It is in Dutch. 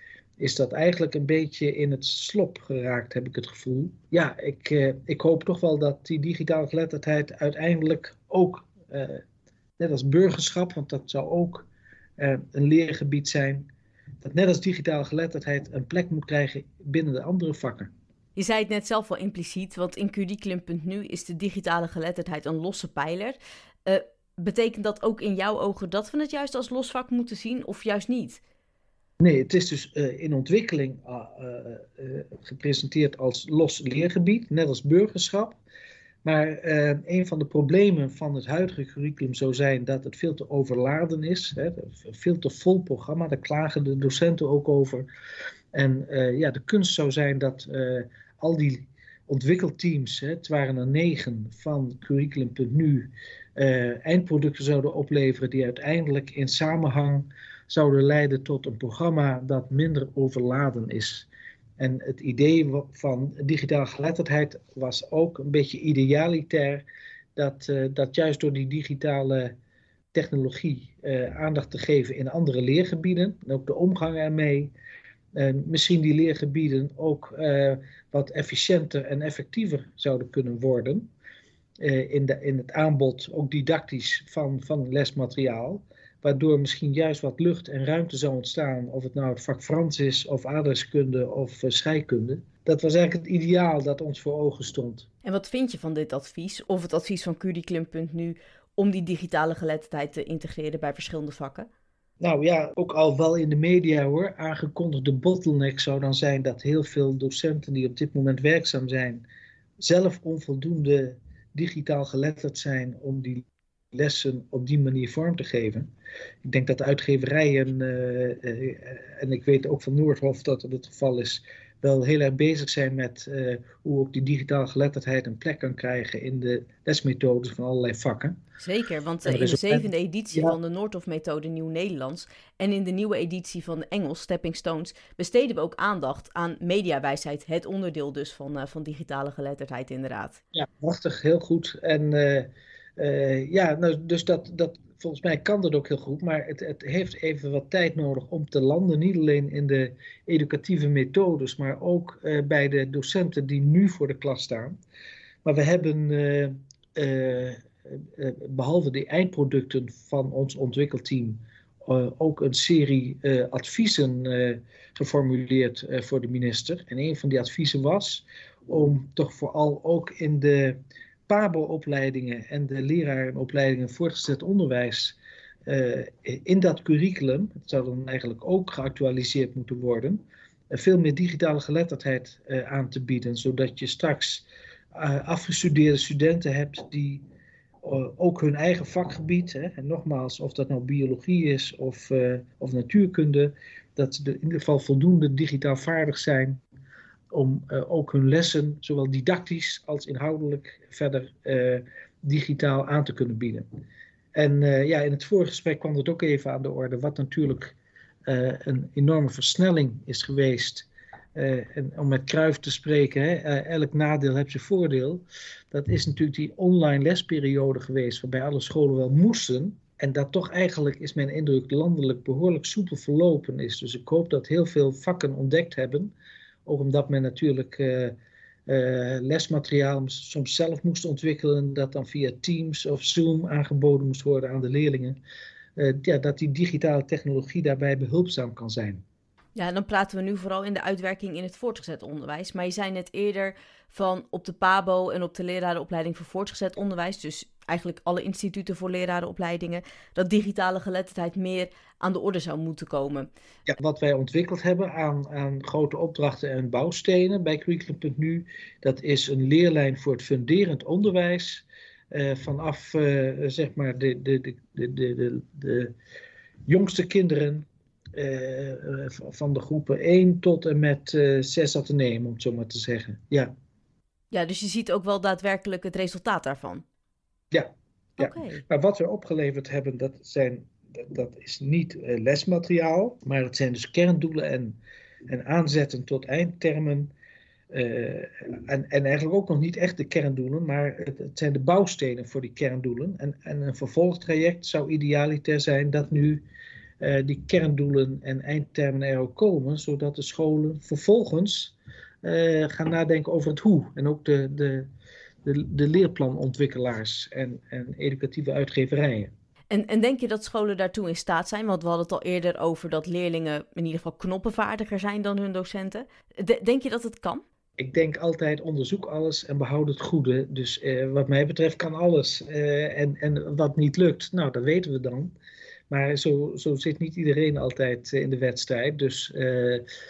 is dat eigenlijk een beetje in het slop geraakt, heb ik het gevoel. Ja, ik, ik hoop toch wel dat die digitale geletterdheid uiteindelijk ook, net als burgerschap, want dat zou ook een leergebied zijn, dat net als digitale geletterdheid een plek moet krijgen binnen de andere vakken. Je zei het net zelf al impliciet, want in curriculum.nu is de digitale geletterdheid een losse pijler. Uh, betekent dat ook in jouw ogen dat we het juist als los vak moeten zien of juist niet? Nee, het is dus uh, in ontwikkeling uh, gepresenteerd als los leergebied, net als burgerschap. Maar een van de problemen van het huidige curriculum zou zijn dat het veel te overladen is. Hè, veel te vol programma, daar klagen de docenten ook over. En ja, de kunst zou zijn dat al die ontwikkelteams, hè, het waren er negen van curriculum.nu, uh, eindproducten zouden opleveren die uiteindelijk in samenhang zouden leiden tot een programma dat minder overladen is. En het idee van digitale geletterdheid was ook een beetje idealitair, dat, uh, dat juist door die digitale technologie uh, aandacht te geven in andere leergebieden, en ook de omgang ermee, misschien die leergebieden ook uh, wat efficiënter en effectiever zouden kunnen worden. Uh, in, de, in het aanbod, ook didactisch, van, van lesmateriaal. Waardoor misschien juist wat lucht en ruimte zou ontstaan. Of het nou het vak Frans is, of adreskunde of uh, scheikunde. Dat was eigenlijk het ideaal dat ons voor ogen stond. En wat vind je van dit advies, of het advies van Curriculum.nu, om die digitale geletterdheid te integreren bij verschillende vakken? Nou ja, ook al wel in de media hoor, aangekondigde bottleneck zou dan zijn dat heel veel docenten die op dit moment werkzaam zijn, zelf onvoldoende digitaal geletterd zijn om die lessen op die manier vorm te geven. Ik denk dat de uitgeverijen, uh, en ik weet ook van Noordhof dat het het geval is, wel heel erg bezig zijn met uh, hoe ook die digitale geletterdheid een plek kan krijgen in de lesmethodes van allerlei vakken. Zeker, want in de zevende editie van de Noordhof-methode Nieuw-Nederlands en in de nieuwe editie van Engels, Stepping Stones, besteden we ook aandacht aan mediawijsheid, het onderdeel dus van, uh, van digitale geletterdheid inderdaad. Ja, prachtig, heel goed. En uh, ja, nou, dus dat, dat, volgens mij kan dat ook heel goed, maar het, het, heeft even wat tijd nodig om te landen. Niet alleen in de educatieve methodes, maar ook uh, bij de docenten die nu voor de klas staan. Maar we hebben, uh, behalve de eindproducten van ons ontwikkelteam, ook een serie adviezen geformuleerd voor de minister. En een van die adviezen was om toch vooral ook in de PABO-opleidingen en de lerarenopleidingen voortgezet onderwijs uh, in dat curriculum, het zou dan eigenlijk ook geactualiseerd moeten worden, uh, veel meer digitale geletterdheid uh, aan te bieden, zodat je straks afgestudeerde studenten hebt die ook hun eigen vakgebied, hè, en nogmaals, of dat nou biologie is of, of natuurkunde, dat ze in ieder geval voldoende digitaal vaardig zijn om uh, ook hun lessen, zowel didactisch als inhoudelijk, verder uh, digitaal aan te kunnen bieden. En uh, ja, in het vorige gesprek kwam het ook even aan de orde, wat natuurlijk een enorme versnelling is geweest. en om met Kruif te spreken, hè, elk nadeel heeft zijn voordeel. Dat is natuurlijk die online lesperiode geweest, waarbij alle scholen wel moesten. En dat toch eigenlijk, is mijn indruk, landelijk behoorlijk soepel verlopen is. Dus ik hoop dat heel veel vakken ontdekt hebben ook omdat men natuurlijk uh, uh, lesmateriaal soms zelf moest ontwikkelen, dat dan via Teams of Zoom aangeboden moest worden aan de leerlingen. Uh, ja, dat die digitale technologie daarbij behulpzaam kan zijn. Ja, dan praten we nu vooral in de uitwerking in het voortgezet onderwijs. Maar je zei net eerder van op de PABO en op de lerarenopleiding voor voortgezet onderwijs, dus eigenlijk alle instituten voor lerarenopleidingen, dat digitale geletterdheid meer aan de orde zou moeten komen. Ja, wat wij ontwikkeld hebben aan, aan grote opdrachten en bouwstenen bij Curriculum.nu, dat is een leerlijn voor het funderend onderwijs. Uh, vanaf uh, zeg maar de, de, de, de, de, de jongste kinderen van de groepen 1 tot en met 6 te nemen, om het zo maar te zeggen. Ja. ja, dus je ziet ook wel daadwerkelijk het resultaat daarvan. Ja, ja. Okay. maar wat we opgeleverd hebben, dat, zijn, dat, is niet lesmateriaal, maar het zijn dus kerndoelen en, en aanzetten tot eindtermen. Uh, en, en eigenlijk ook nog niet echt de kerndoelen, maar het, het, zijn de bouwstenen voor die kerndoelen. En, en een vervolgtraject zou idealiter zijn dat nu uh, die kerndoelen en eindtermen er ook komen, zodat de scholen vervolgens gaan nadenken over het hoe. En ook de, de, de, de leerplanontwikkelaars en, en educatieve uitgeverijen. En, en denk je dat scholen daartoe in staat zijn? Want we hadden het al eerder over dat leerlingen in ieder geval knoppenvaardiger zijn dan hun docenten. denk je dat het kan? Ik denk altijd onderzoek alles en behoud het goede. Dus eh, wat mij betreft kan alles. Eh, en, en wat niet lukt, nou dat weten we dan. Maar zo, zo zit niet iedereen altijd in de wedstrijd. Dus uh,